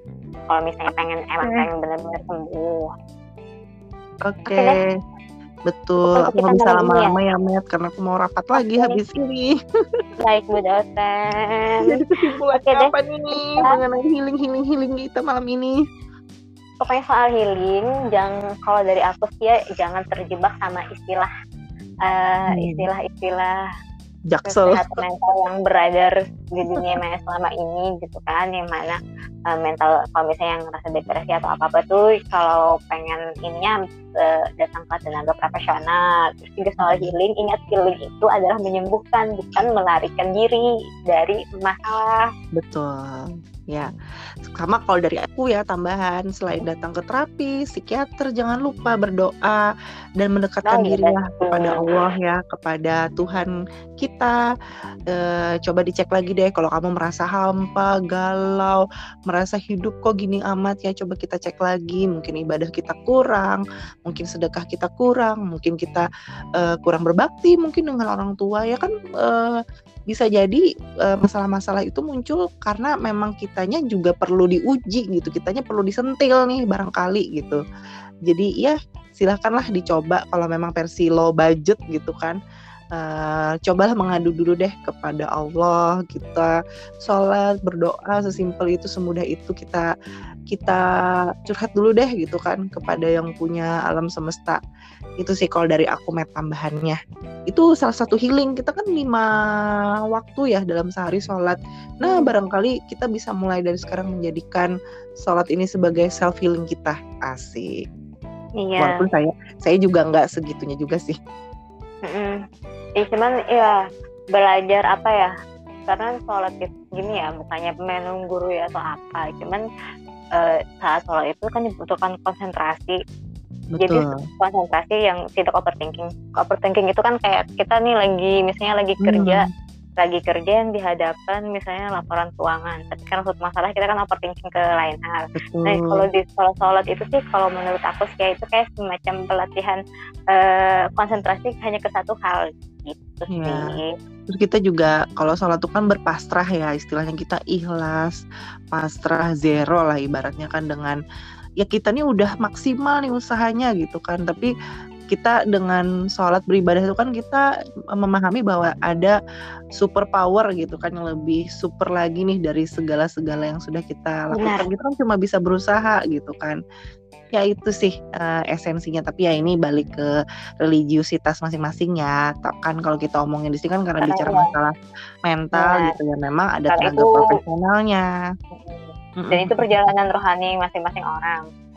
kalau misalnya pengen emang Oke. pengen benar-benar sembuh Oke, deh. Betul. Aku nggak bisa lama-lama ya, Matt, karena aku mau rapat lagi habis ini. baik bu dosen Jadi kesimpulannya Oke deh. apa nih Kita- mengenai healing healing healing kita malam ini? pokoknya soal healing jangan kalau dari aku sih ya jangan terjebak sama istilah eh, Hmm. istilah-istilah Jaksel. kesehatan mental yang beredar di dunia maya selama ini gitu kan yang mana uh, mental kalau misalnya yang ngerasa depresi atau apa apa tuh kalau pengen ininya uh, datang ke tenaga profesional terus juga soal healing ingat healing itu adalah menyembuhkan bukan melarikan diri dari masalah Betul. Ya, sama kalau dari aku ya tambahan selain datang ke terapi, psikiater jangan lupa berdoa dan mendekatkan iya, diri ya kepada Allah ya, kepada Tuhan kita. Eh, coba dicek lagi deh kalau kamu merasa hampa, galau, merasa hidup kok gini amat ya, coba kita cek lagi. Mungkin ibadah kita kurang, mungkin sedekah kita kurang, mungkin kita eh, kurang berbakti, mungkin dengan orang tua ya kan. eh, bisa jadi eh, masalah-masalah itu muncul karena memang kitanya juga perlu diuji gitu kitanya perlu disentil nih barangkali gitu. Jadi ya silahkanlah dicoba kalau memang versi low budget gitu kan Eh, cobalah mengadu dulu deh kepada Allah kita sholat berdoa sesimpel itu semudah itu kita kita curhat dulu deh gitu kan kepada yang punya alam semesta. Itu sih kalau dari aku met tambahannya. Itu salah satu healing. Kita kan lima waktu ya dalam sehari sholat. Nah barangkali kita bisa mulai dari sekarang menjadikan sholat ini sebagai self healing kita. Asik. Iya. Walaupun saya saya juga nggak segitunya juga sih. Mm-mm. Ya, cuman ya belajar apa ya karena sholat itu gini ya bukannya menunggu guru ya atau apa cuman eh, saat sholat itu kan dibutuhkan konsentrasi. Jadi betul. konsentrasi yang tidak overthinking. Overthinking itu kan kayak kita nih lagi misalnya lagi kerja Hmm, lagi kerja yang dihadapkan misalnya laporan keuangan. Tapi kan untuk masalah kita kan overthinking ke lain hal betul. Nah, kalau di sholat sholat itu sih, kalau menurut aku sih ya itu kayak semacam pelatihan eh, konsentrasi hanya ke satu hal. Gitu Iya. sih. Terus kita juga kalau sholat itu kan berpasrah ya istilahnya kita ikhlas, pasrah zero lah ibaratnya kan dengan ya kita nih udah maksimal nih usahanya gitu kan. Tapi kita dengan sholat beribadah itu kan kita memahami bahwa ada super power gitu kan yang lebih super lagi nih dari segala-segala yang sudah kita lakukan. Benar. kita kan cuma bisa berusaha gitu kan. Ya itu sih eh, esensinya. Tapi ya ini balik ke religiusitas masing-masing ya. Kan kalau kita omongin di sini kan karena Karena bicara masalah mental Benar. gitu ya. Memang ada tenaga itu- profesionalnya. Dan itu perjalanan rohani masing-masing orang.